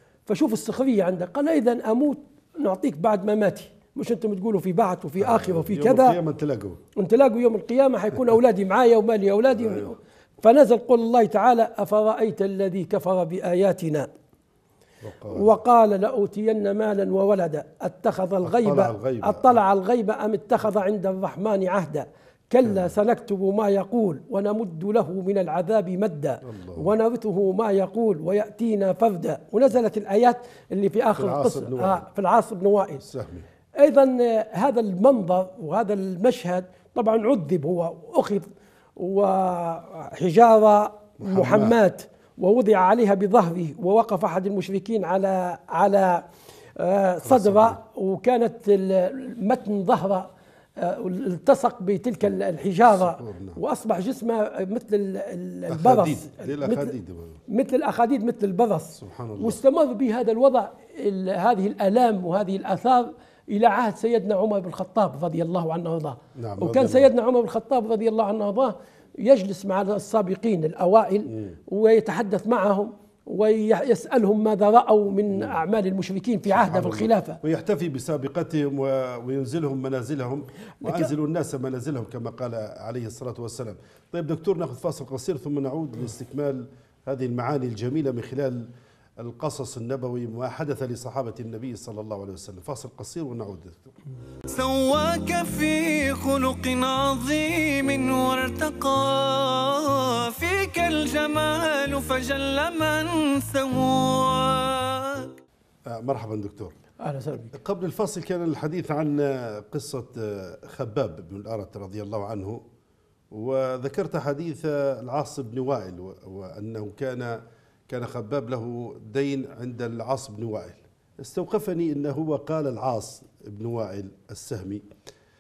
فشوف السخرية عنده قال اذا أموت نعطيك بعد مماتي مش أنتم تقولوا في بعث وفي اخره وفي يوم كذا؟ القيامة تلاقوا انت لاقوا يوم القيامة حيكون أولادي معايا ومالي أولادي. فنزل قول الله تعالى أفرأيت الذي كفر بآياتنا؟ وقال. وقال لأوتين مالا وولدا. أتخذ الغيب أطلع الغيب. أطلع الغيب أم اتخذ عند الرحمن عهدا؟ كلا سنكتب ما يقول ونمد له من العذاب مدا. ونرثه ما يقول ويأتينا فردا ونزلت الآيات اللي في وائل. آه في العاص بن وائل أيضا آه، هذا المنظر وهذا المشهد طبعا عذب. هو أخذ وحجارة محمات ووضع عليها بظهره ووقف أحد المشركين على على آه، صدره. وكانت متن ظهره التصق بتلك ال- الحجارة نعم. وأصبح جسمه مثل ال- ال- البرص مثل مثل الأخاديد مثل البرص سبحان الله. واستمر بهذا الوضع ال- هذه الألام وهذه الآثار إلى عهد سيدنا عمر بن الخطاب رضي الله عنه وارضاه نعم، وكان الله. سيدنا عمر بن الخطاب رضي الله عنه وارضاه يجلس مع السابقين الأوائل ويتحدث معهم ويسألهم ماذا رأوا من أعمال المشركين في عهده في. الخلافة ويحتفي بسابقتهم وينزلهم منازلهم وانزلوا الناس منازلهم كما قال عليه الصلاة والسلام. طيب دكتور نأخذ فاصل قصير ثم نعود لاستكمال هذه المعاني الجميلة من خلال القصص النبوي ما حدث لصحابة النبي صلى الله عليه وسلم. فاصل قصير ونعود دكتور. سواك في خلق عظيم وارتقى فيك الجمال فجل من سواك آه، مرحبا دكتور. أهلا وسهلا بك قبل الفصل كان الحديث عن قصة خباب بن الأرت رضي الله عنه وذكرت حديث العاص بن وائل و- وأنه كان كان خباب له دين عند العاص بن وائل. استوقفني أنه هو قال العاص بن وائل السهمي.